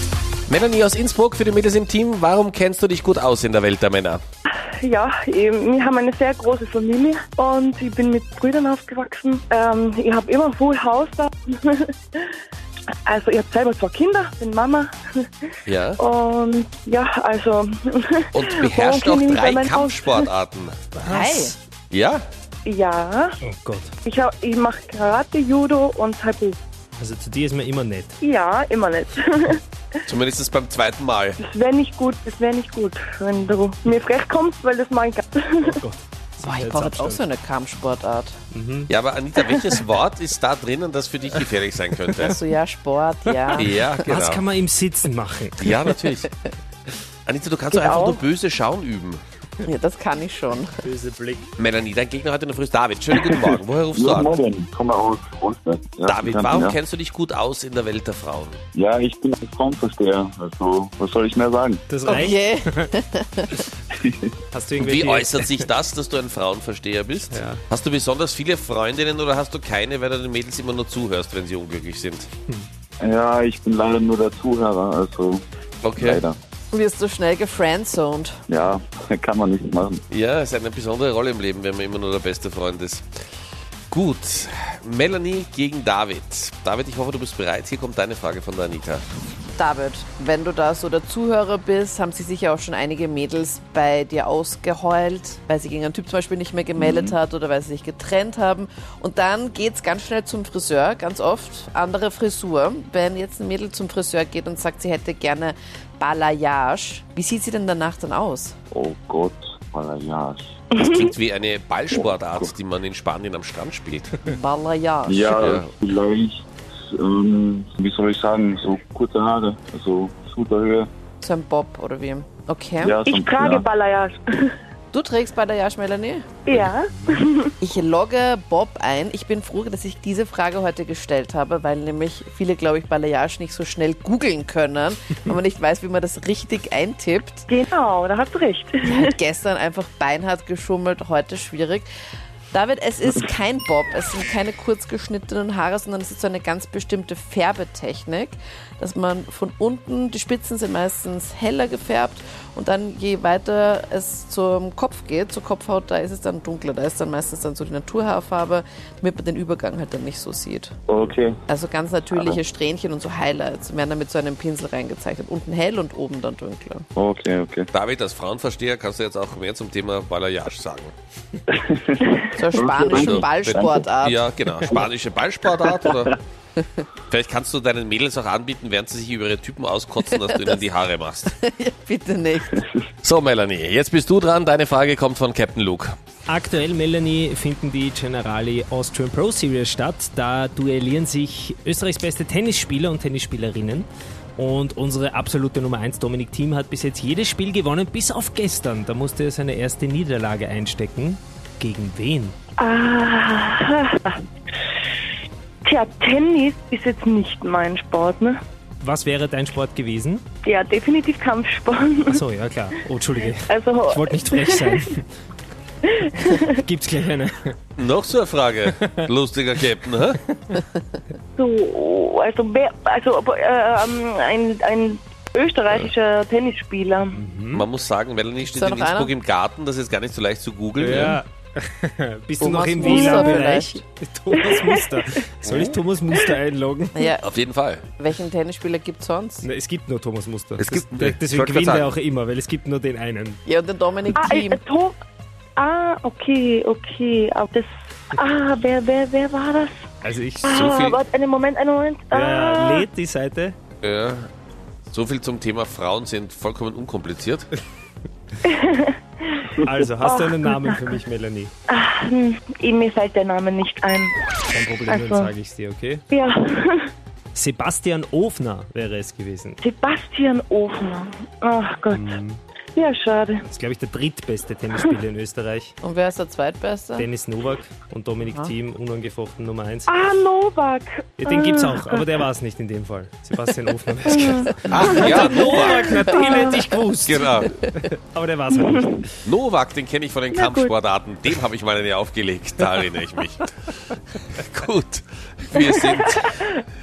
Melanie aus Innsbruck für die Mädels im Team. Warum kennst du dich gut aus in der Welt der Männer? Ja, eben, wir haben eine sehr große Familie und ich bin mit Brüdern aufgewachsen. Ähm, ich habe immer Full House da. Also ich habe selber zwei Kinder, bin Mama Ja. und ja, also Und beherrscht auch drei Kampfsportarten. Drei. Ja? ja, Oh Gott. ich, hab- ich mache Karate, Judo und Tabu. Also zu dir ist man immer nett. Ja, immer nicht. Zumindest beim zweiten Mal. Das wäre nicht gut, das wäre nicht gut, wenn du mir frech kommst, weil das ich gar Oh Gott. Boah, ich brauche jetzt auch so eine Kampfsportart. Ja, aber Anita, welches Wort ist da drinnen, das für dich gefährlich sein könnte? Also ja, Sport, ja. Ja, genau. Was kann man im Sitzen machen? Ja, natürlich. Anita, du kannst doch Genau. einfach nur böse Schauen üben. Ja. Das kann ich schon. Böse Blick. Melanie, dein Gegner heute in der Früh ist David. Schönen guten Morgen. Woher rufst du Guten an? Morgen, komme aus Rundstedt. Ja, David, warum ja. kennst du dich gut aus in der Welt der Frauen? Ja, ich bin ein Frauenversteher. Also, was soll ich mehr sagen? Das reicht. Okay. Hast du irgendwelche... wie äußert sich das, dass du ein Frauenversteher bist? Ja. Hast du besonders viele Freundinnen oder hast du keine, weil du den Mädels immer nur zuhörst, wenn sie unglücklich sind? Ja, ich bin leider nur der Zuhörer, also Okay. leider. Wirst du schnell gefriendzoned. Ja, kann man nicht machen. Ja, es ist eine besondere Rolle im Leben, wenn man immer nur der beste Freund ist. Gut, Melanie gegen David. David, ich hoffe, du bist bereit. Hier kommt deine Frage von der Anita. David, wenn du da so der Zuhörer bist, haben sich sicher auch schon einige Mädels bei dir ausgeheult, weil sie gegen einen Typ zum Beispiel nicht mehr gemeldet hat oder weil sie sich getrennt haben. Und dann geht's ganz schnell zum Friseur, ganz oft andere Frisur. Wenn jetzt ein Mädel zum Friseur geht und sagt, sie hätte gerne Balayage, wie sieht sie denn danach dann aus? Oh Gott, Balayage. Das klingt wie eine Ballsportart, die man in Spanien am Strand spielt. Balayage. Ja, Ja. vielleicht, ähm, wie soll ich sagen, so kurze Haare, also Schulterhöhe. So ein Bob oder wie? Okay. Ja, Ich trage ja. Balayage. Du trägst Balayage, Melanie? Ja, Ich logge Bob ein. Ich bin froh, dass ich diese Frage heute gestellt habe, weil nämlich viele, glaube ich, Balayage nicht so schnell googeln können, wenn man nicht weiß, wie man das richtig eintippt. genau, da hast du recht. Gestern einfach beinhart geschummelt, heute schwierig. David, es ist kein Bob, es sind keine kurz geschnittenen Haare, sondern es ist so eine ganz bestimmte Färbetechnik, dass man von unten, die Spitzen sind meistens heller gefärbt und dann je weiter es zum Kopf geht, zur Kopfhaut, da ist es dann dunkler, da ist dann meistens dann so die Naturhaarfarbe, damit man den Übergang halt dann nicht so sieht. Okay, Also ganz natürliche Strähnchen und so Highlights werden dann mit so einem Pinsel reingezeichnet, unten hell und oben dann dunkler. okay, okay. David, als Frauenversteher kannst du jetzt auch mehr zum Thema Balayage sagen. So eine spanische danke. Ballsportart. Ja, genau. Spanische Ballsportart oder? Vielleicht kannst du deinen Mädels auch anbieten, während sie sich über ihre Typen auskotzen, dass du ihnen die Haare machst. Bitte nicht. So, Melanie, jetzt bist du dran. Deine Frage kommt von Captain Luke. Aktuell, Melanie, finden die Generali Austrian Pro Series statt. Da duellieren sich Österreichs beste Tennisspieler und Tennisspielerinnen. Und unsere absolute Nummer 1 Dominik Thiem hat bis jetzt jedes Spiel gewonnen, bis auf gestern. Da musste er seine erste Niederlage einstecken. Gegen wen? Tja, Tennis ist jetzt nicht mein Sport, ne? Was wäre dein Sport gewesen? Ja, definitiv Kampfsport. Achso, ja klar. Oh, Entschuldige. Also, Ich wollte nicht frech sein. Gibt's gleich eine. Noch so eine Frage, lustiger Captain, hä? so, also, wer, also äh, ähm, ein, ein österreichischer Tennisspieler. Man muss sagen, Melanie steht in noch einer? Innsbruck im Garten, das ist gar nicht so leicht zu googeln. Ja. Bist du noch Thomas im WLAN-Bereich? Thomas Muster. Soll ich Thomas Muster einloggen? Ja, Auf jeden Fall. welchen Tennisspieler gibt es sonst? Na, es gibt nur Thomas Muster. Es gibt- das, deswegen wir sagen. auch immer, weil es gibt nur den einen. Ja, und den Dominik Ah, Thiem. äh, ah, okay, okay. Aber das. Ah, wer, wer, wer war das? Also ich So ah, viel- warte, einen Moment, einen Moment. ja, Ah, lädt die Seite. Ja. So viel zum Thema Frauen sind vollkommen unkompliziert. Also, hast du einen Namen für mich, Melanie? hm, mir fällt der Name nicht ein. Kein Problem, Also- dann sage ich dir, okay? Ja, Sebastian Ofner wäre es gewesen. Sebastian Ofner. Ach Gott. Ja, schade. Das ist, glaube ich, der drittbeste Tennisspieler in Österreich. Und wer ist der Zweitbeste? Dennis Nowak und Dominik Thiem, unangefochten Nummer 1. Ah, Novak. Ja, den gibt's Ah. auch, aber der war es nicht in dem Fall. Sebastian Ofner gewesen. Ach ja, Novak. Nowak, natürlich hätte ich gewusst. Genau. Aber der war es halt nicht. Novak, den kenne ich von den Na gut. Kampfsportarten. Dem habe ich mal eine aufgelegt. Da erinnere ich mich. gut, wir sind